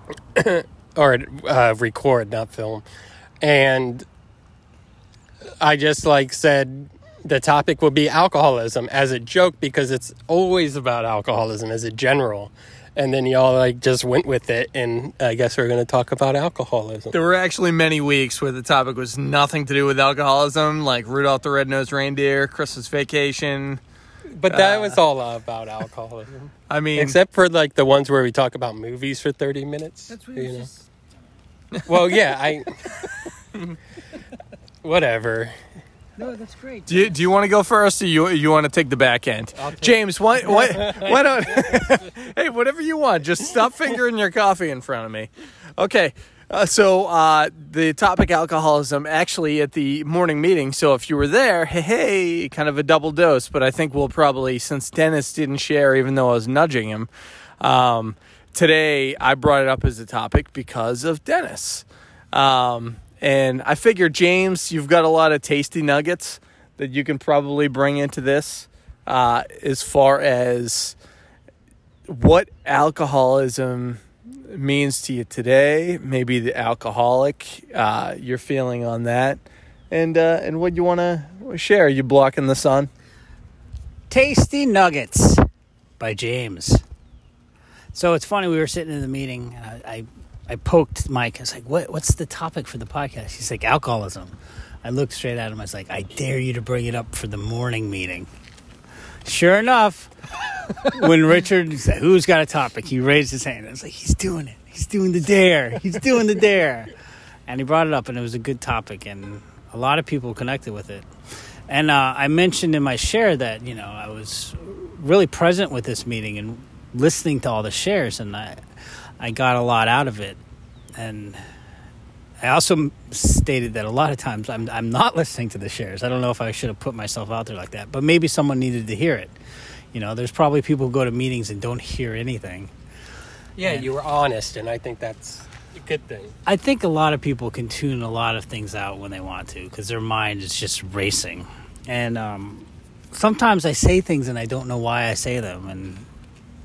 or uh, record, not film, and I just like said the topic will be alcoholism as a joke because it's always about alcoholism as a general. And then y'all like just went with it, and I guess we're going to talk about alcoholism. There were actually many weeks where the topic was nothing to do with alcoholism, like Rudolph the Red-Nosed Reindeer, Christmas Vacation. But that uh, was all about alcoholism. I mean, except for like the ones where we talk about movies for thirty minutes. That's what you know. Just... Well, yeah, I. whatever. No, that's great. Do you, do you want to go first, or you you want to take the back end? James, why why why don't? hey, whatever you want. Just stop fingering your coffee in front of me. Okay. Uh, so uh, the topic alcoholism actually at the morning meeting. So if you were there, hey, hey, kind of a double dose. But I think we'll probably since Dennis didn't share, even though I was nudging him. Um, today I brought it up as a topic because of Dennis. Um, and I figure, James, you've got a lot of tasty nuggets that you can probably bring into this uh, as far as what alcoholism means to you today, maybe the alcoholic, uh, your feeling on that, and uh, and what you want to share. Are You blocking the sun? Tasty Nuggets by James. So it's funny. We were sitting in the meeting. I, I I poked Mike. I was like, "What? What's the topic for the podcast?" He's like, "Alcoholism." I looked straight at him. I was like, "I dare you to bring it up for the morning meeting." Sure enough, when Richard said, "Who's got a topic?" he raised his hand. I was like, "He's doing it. He's doing the dare. He's doing the dare." And he brought it up, and it was a good topic, and a lot of people connected with it. And uh, I mentioned in my share that you know I was really present with this meeting and listening to all the shares, and I I got a lot out of it. And I also stated that a lot of times I'm, I'm not listening to the shares. I don't know if I should have put myself out there like that, but maybe someone needed to hear it. You know, there's probably people who go to meetings and don't hear anything. Yeah, and you were honest, and I think that's a good thing. I think a lot of people can tune a lot of things out when they want to because their mind is just racing. And um, sometimes I say things and I don't know why I say them. And